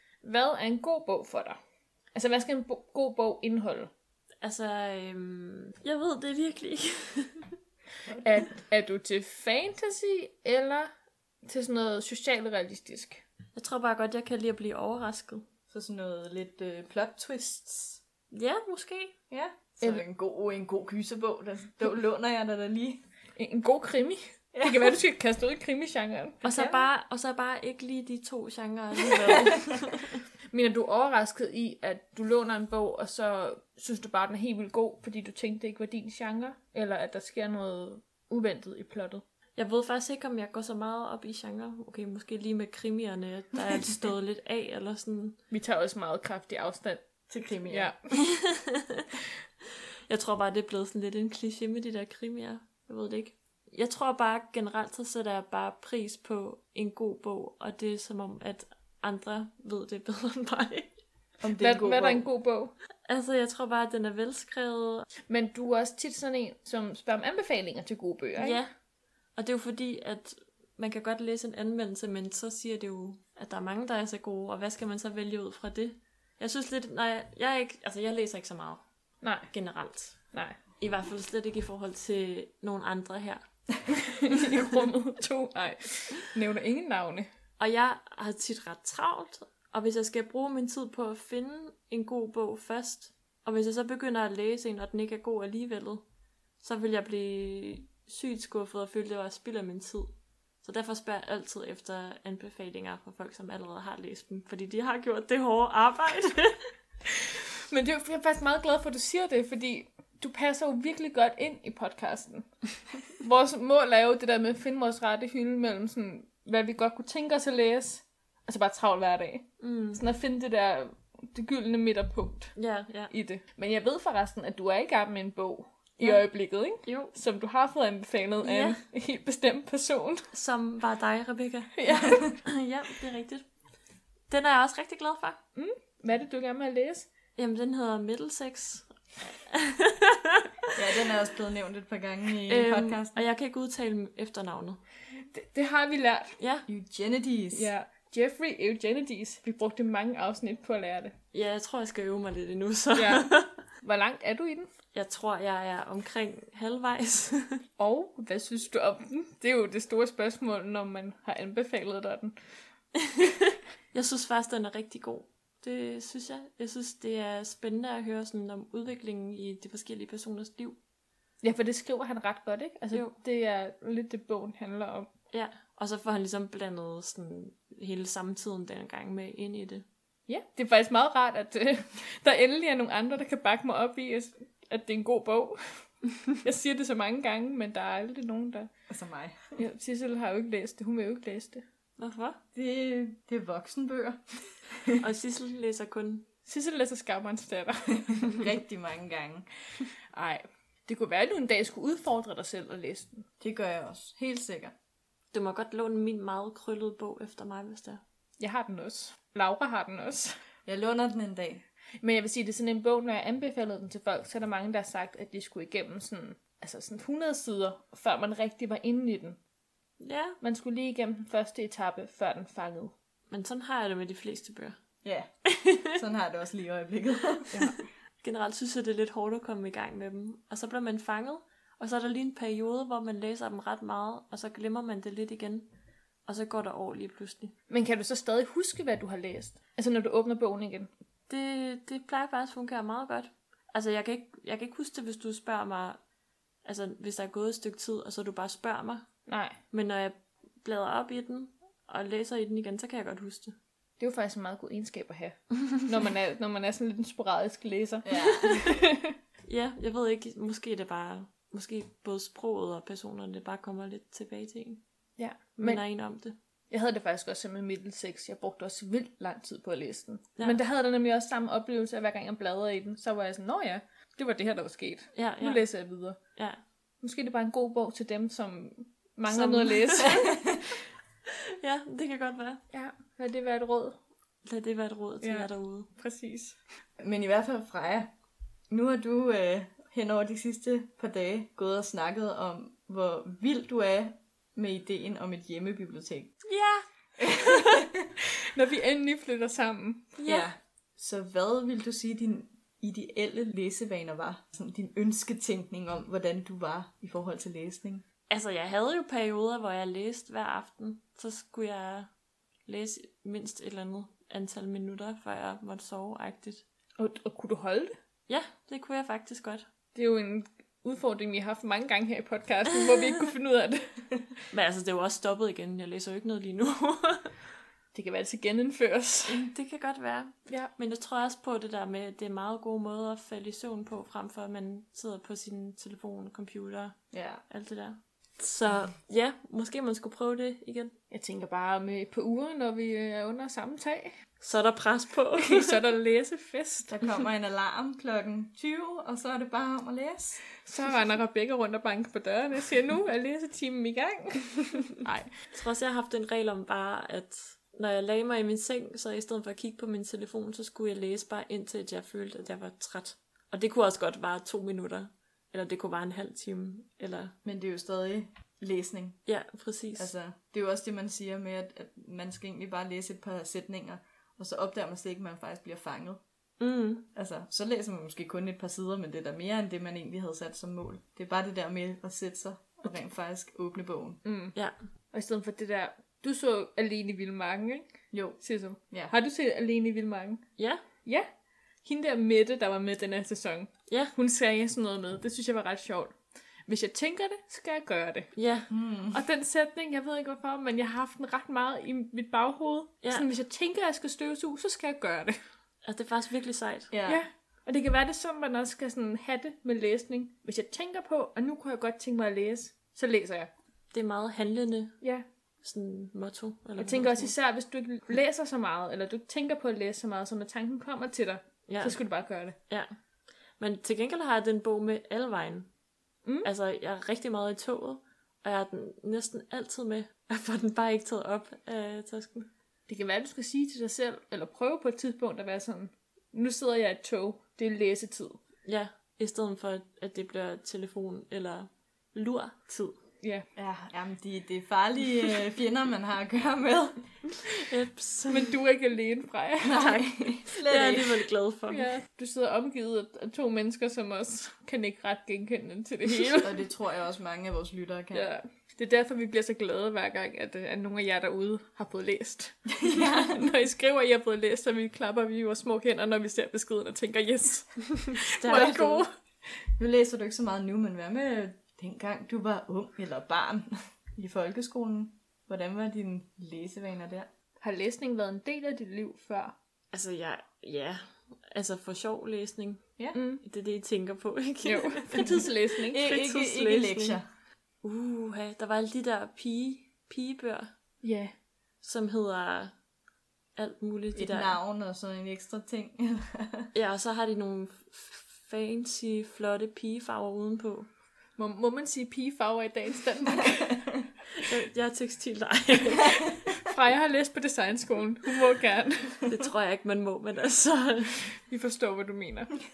Hvad er en god bog for dig? Altså, hvad skal en bo- god bog indeholde? altså, øhm, jeg ved det virkelig ikke. Er, er du til fantasy, eller til sådan noget socialrealistisk? Jeg tror bare godt, jeg kan lide at blive overrasket. Så sådan noget lidt øh, plot twists. Ja, måske. Ja. Så Eller- en god, en god gyserbog, der, der låner jeg dig da lige. En en god krimi? Det kan være, du skal kaste ud i krimigenren. Og så, kan bare, og så bare ikke lige de to genrer alligevel. Men er du overrasket i, at du låner en bog, og så synes du bare, den er helt vildt god, fordi du tænkte, det ikke var din genre? Eller at der sker noget uventet i plottet? Jeg ved faktisk ikke, om jeg går så meget op i genre. Okay, måske lige med krimierne, der er stået lidt af, eller sådan. Vi tager også meget kraftig afstand. Til krimier. Ja. Jeg tror bare, det er blevet sådan lidt en kliché med de der krimier. Jeg ved det ikke. Jeg tror bare, generelt så sætter jeg bare pris på en god bog, og det er som om, at andre ved det bedre end mig. Om det er Hvad, en god hvad er der bog. en god bog? Altså, jeg tror bare, at den er velskrevet, Men du er også tit sådan en, som spørger om anbefalinger til gode bøger, ikke? Ja, og det er jo fordi, at man kan godt læse en anmeldelse, men så siger det jo, at der er mange, der er så gode, og hvad skal man så vælge ud fra det? Jeg synes lidt, nej, jeg, er ikke, altså jeg læser ikke så meget Nej, generelt. nej. I hvert fald slet ikke i forhold til nogen andre her. I rummet to, nej. Nævner ingen navne. Og jeg har tit ret travlt, og hvis jeg skal bruge min tid på at finde en god bog først, og hvis jeg så begynder at læse en, og den ikke er god alligevel, så vil jeg blive sygt skuffet og føle, at det var spild af min tid. Så derfor spørger jeg altid efter anbefalinger fra folk, som allerede har læst dem, fordi de har gjort det hårde arbejde. Men det er, jo- jeg er faktisk meget glad for, at du siger det, fordi du passer jo virkelig godt ind i podcasten. vores mål er jo det der med at finde vores rette hylde mellem, sådan, hvad vi godt kunne tænke os at læse, og så bare travl hver dag. mm. Sådan at finde det der det gyldne midterpunkt Ja, ja. i det. Men jeg ved forresten, at du er i gang med en bog i Ja. øjeblikket, ikke? Jo, som du har fået anbefalet af Ja. en helt bestemt person. som var dig, Rebecca. ja. ja, det er rigtigt. Den er jeg også rigtig glad for. Hvad er det, du gerne vil læse? Jamen, den hedder Middlesex, Ja, den er også blevet nævnt et par gange i øhm, øhm, podcasten. og jeg kan ikke udtale efternavnet. Det, det har vi lært. Ja, Eugenides. Ja. Jeffrey Eugenides. Vi brugte mange afsnit på at lære det. ja, jeg tror, jeg skal øve mig lidt endnu, så Ja. Hvor langt er du i den? jeg tror, jeg er omkring halvvejs. Og hvad synes du om den? Det er jo det store spørgsmål, når man har anbefalet dig den. jeg synes faktisk, den er rigtig god. Det synes jeg. Jeg synes, det er spændende at høre sådan om udviklingen i de forskellige personers liv. Ja, for det skriver han ret godt, ikke? Altså, Jo. det er lidt det, bogen handler om. Ja, og så får han ligesom blandet sådan hele samtiden dengang med ind i det. Ja, det er faktisk meget rart, at øh, der endelig er nogle andre, der kan bakke mig op i, at, at det er en god bog. Jeg siger det så mange gange, men der er aldrig nogen, der... Altså mig. Ja, Sissel har jo ikke læst det. Hun vil jo ikke læse det. Hvorfor? Det, det er voksenbøger. Og Sissel læser kun... Sissel læser Skammerens datter. Rigtig mange gange. Ej, det kunne være, at du en dag skulle udfordre dig selv og læse den. Det gør jeg også. Helt sikkert. Du må godt låne min meget krøllede bog efter mig, hvis det er. Jeg har den også. Laura har den også. Jeg låner den en dag. Men jeg vil sige, det er sådan en bog, når jeg anbefalede den til folk, så er der mange, der har sagt, at de skulle igennem sådan, altså sådan 100 sider, før man rigtig var inde i den. Ja, Man skulle lige igennem den første etape, før den fangede. men sådan har jeg det med de fleste bøger. Ja. Sådan har jeg det også lige i øjeblikket. generelt synes jeg, det er lidt hårdt at komme i gang med dem. Og så bliver man fanget, og så er der lige en periode, hvor man læser dem ret meget, og så glemmer man det lidt igen. Og så går der år lige pludselig. Men kan du så stadig huske, hvad du har læst? Altså når du åbner bogen igen. Det, det plejer faktisk at fungere meget godt. Altså, jeg kan, ikke, jeg kan ikke huske det, hvis du spørger mig, altså, hvis der er gået et stykke tid, og så du bare spørger mig. Nej, Men når jeg bladrer op i den, og læser i den igen, så kan jeg godt huske det. det er jo faktisk en meget god egenskab at have, når man er, når man er sådan lidt en sporadisk læser. Ja. Ja, jeg ved ikke, måske er det bare, måske både sproget og personerne, det bare kommer lidt tilbage til en. Ja, Men, men er en om det. Jeg havde det faktisk også med Middlesex. Jeg brugte også vildt lang tid på at læse den. Ja. Ja. Men der havde der nemlig også samme oplevelse, at hver gang jeg bladrede i den, så var jeg sådan, nå ja, det var det her, der var sket. Ja, Nu ja, læser jeg videre. ja. Måske det er bare en god bog til dem, som mangler som... Som- noget at læse. Ja, det kan godt være. ja, lad det være et råd. Lad det være et råd til Ja. ja. jer derude. Præcis. Men i hvert fald Freja, nu har du øh, hen over de sidste par dage gået og snakket om, hvor vild du er med ideen om et hjemmebibliotek. Ja! Når vi endelig flytter sammen. Ja. Så hvad vil du sige, din ideelle læsevaner var? Sådan din ønsketænkning om, hvordan du var i forhold til læsning. Altså, jeg havde jo perioder, hvor jeg læste hver aften. Så skulle jeg læse mindst et eller andet antal minutter, før jeg måtte sove-agtigt. Og, og kunne du holde det? Ja, det kunne jeg faktisk godt. Det er jo en udfordring, vi har haft mange gange her i podcasten, hvor vi ikke kunne finde ud af det. Men altså, det er jo også stoppet igen. Jeg læser jo ikke noget lige nu. Det kan være, det skal genindføres. Det kan godt være. Ja. Men jeg tror også på det der med, at det er meget gode måder at falde i søvn på, frem for at man sidder på sin telefon, computer, Ja. alt det der. Så ja, måske man skulle prøve det igen. Jeg tænker bare om et par uger, når vi øh, er under samme tag, Så er der pres på. så er der læsefest. Der kommer en alarm klokken 20, og så er det bare om at læse. Så render Rebecca rundt og banker på døren og siger, nu er læsetimen i gang. Nej, Jeg tror også, jeg har haft en regel om bare, at når jeg lagde mig i min seng, så i stedet for at kigge på min telefon, så skulle jeg læse bare indtil, at jeg følte, at jeg var træt. Og det kunne også godt vare to minutter, eller det kunne vare en halv time, eller... Men det er jo stadig læsning. Ja, præcis. Altså, Altså, det er jo også det, man siger med, at, at man skal egentlig bare læse et par sætninger, og så opdager man slet ikke, at man faktisk bliver fanget. mm, Altså, så læser man måske kun et par sider, men det er da mere end det, man egentlig havde sat som mål. Det er bare det der med at sætte sig og rent faktisk åbne bogen. ja. og i stedet for det der, du så Alene i Vildmarken, ikke? Jo, Sissel. ja. Har du set Alene i Vildmarken? Ja, Ja. Hende der Mette, der var med den her sæson, Ja. hun sagde sådan noget med, det synes jeg var ret sjovt. Hvis jeg tænker det, skal jeg gøre det. ja. Og den sætning, jeg ved ikke hvorfor, men jeg har haft den ret meget i mit baghoved. Ja. Ja. Sådan, hvis jeg tænker, at jeg skal støvsuge, så skal jeg gøre det. Altså, det er faktisk virkelig sejt. Ja. Ja. Og det kan være det er sådan, man også skal sådan have det med læsning. Hvis jeg tænker på, at nu kunne jeg godt tænke mig at læse, så læser jeg. Det er meget handlende Ja. sådan motto. Eller Jeg tænker hvad også især, hvis du ikke læser så meget, eller du ikke tænker på at læse så meget, så når tanken kommer til dig, man siger. ja. ja, så skal du bare gøre det. ja. Men til gengæld har jeg den bog med alle vejen. Mm. Mm. Altså, jeg er rigtig meget i toget, og jeg har den næsten altid med. Jeg får den bare ikke taget op af tasken. Det kan være, at du skal sige til dig selv, eller prøve på et tidspunkt at være sådan, nu sidder jeg i et tog, det er læsetid. Ja, i stedet for, at det bliver telefon eller lur-tid. Ja. Ja, jamen, de, det er farlige øh, fjender, man har at gøre med. Eps. Men du er ikke alene, Freja. Nej, Det er jeg slet ikke. alligevel glad for. Ja. Ja, du sidder omgivet af- af to mennesker, som også kan ikke ret genkende til det hele. Og det tror jeg også, mange af vores lyttere kan. Ja. Det er derfor, vi bliver så glade hver gang, at, øh, at nogle af jer derude har fået læst. ja. Når I skriver, at I har fået læst, så vi klapper vi i vores små hænder, når vi ser beskeden og tænker, yes, Der hvor er det gode. Nu læser du ikke så meget nu, men hvad med dengang du var ung eller barn i folkeskolen? Hvordan var dine læsevaner der? Har læsning været en del af dit liv før? Altså, jeg, ja, altså for sjov læsning. Ja. Mm. Det er det, I tænker på, ikke? Jo, fritidslæsning. Ikke, ikke, ikke Fritidslæsning. lektier. Uh, der var alle de der pige, pigebøger, Ja, som hedder alt muligt. De Et der. navn og sådan en ekstra ting. Ja, og så har de nogle f- fancy, flotte pigefarver udenpå. må, må man sige pigefarver i dagens Danmark? Jeg, jeg er tekstil, nej. Freja har læst på designskolen. Hun må gerne. Det tror jeg ikke, man må, men altså... Vi forstår, hvad du mener.